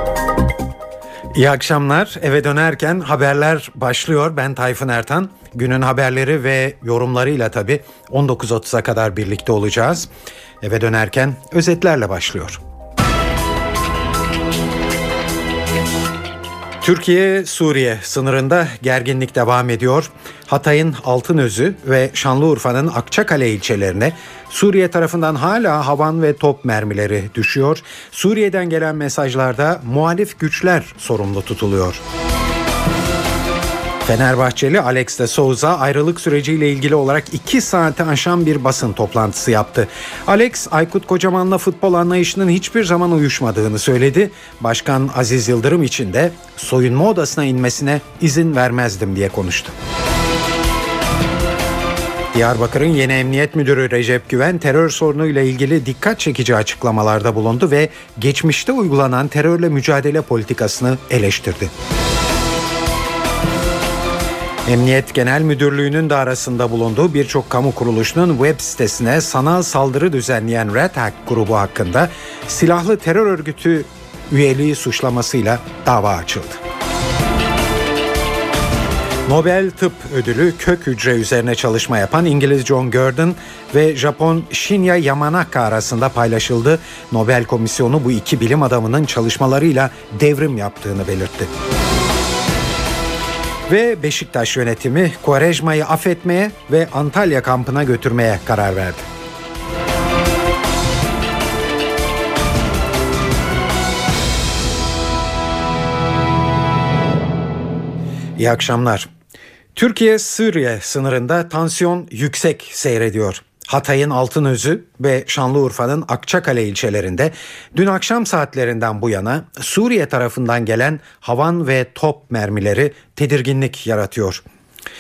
İyi akşamlar. Eve dönerken haberler başlıyor. Ben Tayfun Ertan. Günün haberleri ve yorumlarıyla tabii 19.30'a kadar birlikte olacağız. Eve dönerken özetlerle başlıyor. Türkiye-Suriye sınırında gerginlik devam ediyor. Hatay'ın Altınözü ve Şanlıurfa'nın Akçakale ilçelerine Suriye tarafından hala havan ve top mermileri düşüyor. Suriye'den gelen mesajlarda muhalif güçler sorumlu tutuluyor. Fenerbahçeli Alex de Souza ayrılık süreciyle ilgili olarak 2 saate aşan bir basın toplantısı yaptı. Alex, Aykut Kocaman'la futbol anlayışının hiçbir zaman uyuşmadığını söyledi. Başkan Aziz Yıldırım için de soyunma odasına inmesine izin vermezdim diye konuştu. Diyarbakır'ın yeni emniyet müdürü Recep Güven terör sorunuyla ilgili dikkat çekici açıklamalarda bulundu ve geçmişte uygulanan terörle mücadele politikasını eleştirdi. Emniyet Genel Müdürlüğü'nün de arasında bulunduğu birçok kamu kuruluşunun web sitesine sanal saldırı düzenleyen Red Hack grubu hakkında silahlı terör örgütü üyeliği suçlamasıyla dava açıldı. Nobel Tıp Ödülü kök hücre üzerine çalışma yapan İngiliz John Gurdon ve Japon Shinya Yamanaka arasında paylaşıldı. Nobel Komisyonu bu iki bilim adamının çalışmalarıyla devrim yaptığını belirtti. Ve Beşiktaş yönetimi Quaresma'yı affetmeye ve Antalya kampına götürmeye karar verdi. İyi akşamlar. Türkiye-Suriye sınırında tansiyon yüksek seyrediyor. Hatay'ın Altınözü ve Şanlıurfa'nın Akçakale ilçelerinde dün akşam saatlerinden bu yana Suriye tarafından gelen havan ve top mermileri tedirginlik yaratıyor.